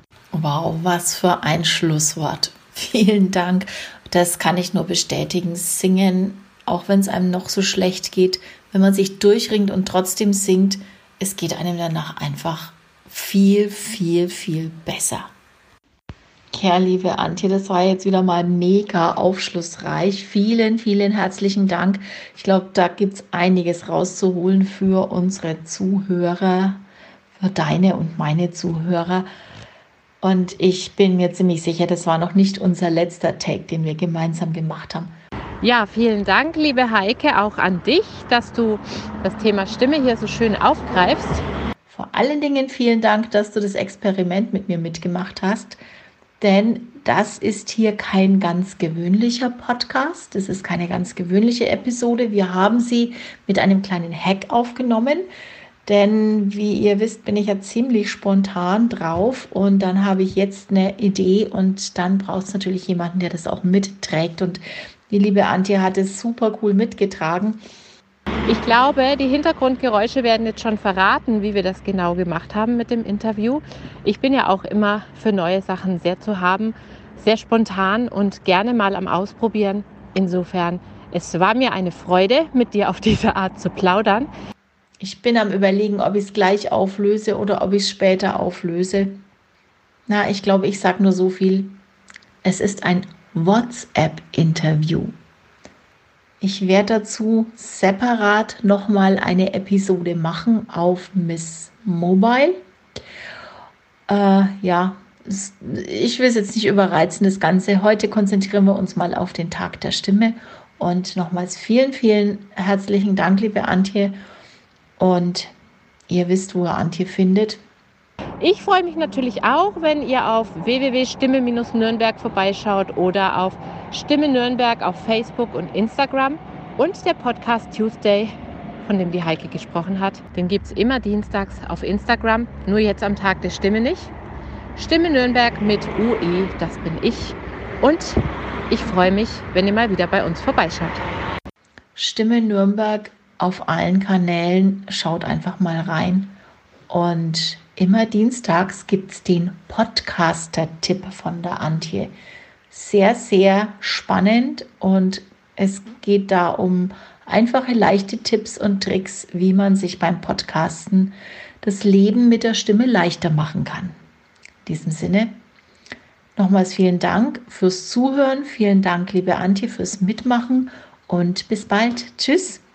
Wow, was für ein Schlusswort. Vielen Dank. Das kann ich nur bestätigen. Singen, auch wenn es einem noch so schlecht geht, wenn man sich durchringt und trotzdem singt, es geht einem danach einfach viel, viel, viel besser. Ja, liebe Antje, das war jetzt wieder mal mega aufschlussreich. Vielen, vielen herzlichen Dank. Ich glaube, da gibt es einiges rauszuholen für unsere Zuhörer, für deine und meine Zuhörer. Und ich bin mir ziemlich sicher, das war noch nicht unser letzter Take, den wir gemeinsam gemacht haben. Ja, vielen Dank, liebe Heike, auch an dich, dass du das Thema Stimme hier so schön aufgreifst. Vor allen Dingen vielen Dank, dass du das Experiment mit mir mitgemacht hast denn das ist hier kein ganz gewöhnlicher Podcast. Das ist keine ganz gewöhnliche Episode. Wir haben sie mit einem kleinen Hack aufgenommen. Denn wie ihr wisst, bin ich ja ziemlich spontan drauf und dann habe ich jetzt eine Idee und dann braucht es natürlich jemanden, der das auch mitträgt. Und die liebe Antje hat es super cool mitgetragen. Ich glaube, die Hintergrundgeräusche werden jetzt schon verraten, wie wir das genau gemacht haben mit dem Interview. Ich bin ja auch immer für neue Sachen sehr zu haben, sehr spontan und gerne mal am Ausprobieren. Insofern, es war mir eine Freude, mit dir auf diese Art zu plaudern. Ich bin am Überlegen, ob ich es gleich auflöse oder ob ich es später auflöse. Na, ich glaube, ich sage nur so viel. Es ist ein WhatsApp-Interview. Ich werde dazu separat nochmal eine Episode machen auf Miss Mobile. Äh, ja, ich will es jetzt nicht überreizen, das Ganze. Heute konzentrieren wir uns mal auf den Tag der Stimme. Und nochmals vielen, vielen herzlichen Dank, liebe Antje. Und ihr wisst, wo ihr Antje findet. Ich freue mich natürlich auch, wenn ihr auf www.stimme-nürnberg vorbeischaut oder auf Stimme Nürnberg auf Facebook und Instagram und der Podcast Tuesday, von dem die Heike gesprochen hat. Den gibt es immer dienstags auf Instagram, nur jetzt am Tag der Stimme nicht. Stimme Nürnberg mit UE, das bin ich. Und ich freue mich, wenn ihr mal wieder bei uns vorbeischaut. Stimme Nürnberg auf allen Kanälen, schaut einfach mal rein. Und immer dienstags gibt es den Podcaster-Tipp von der Antje. Sehr, sehr spannend und es geht da um einfache, leichte Tipps und Tricks, wie man sich beim Podcasten das Leben mit der Stimme leichter machen kann diesem Sinne, nochmals vielen Dank fürs Zuhören. Vielen Dank, liebe Antje, fürs Mitmachen und bis bald. Tschüss.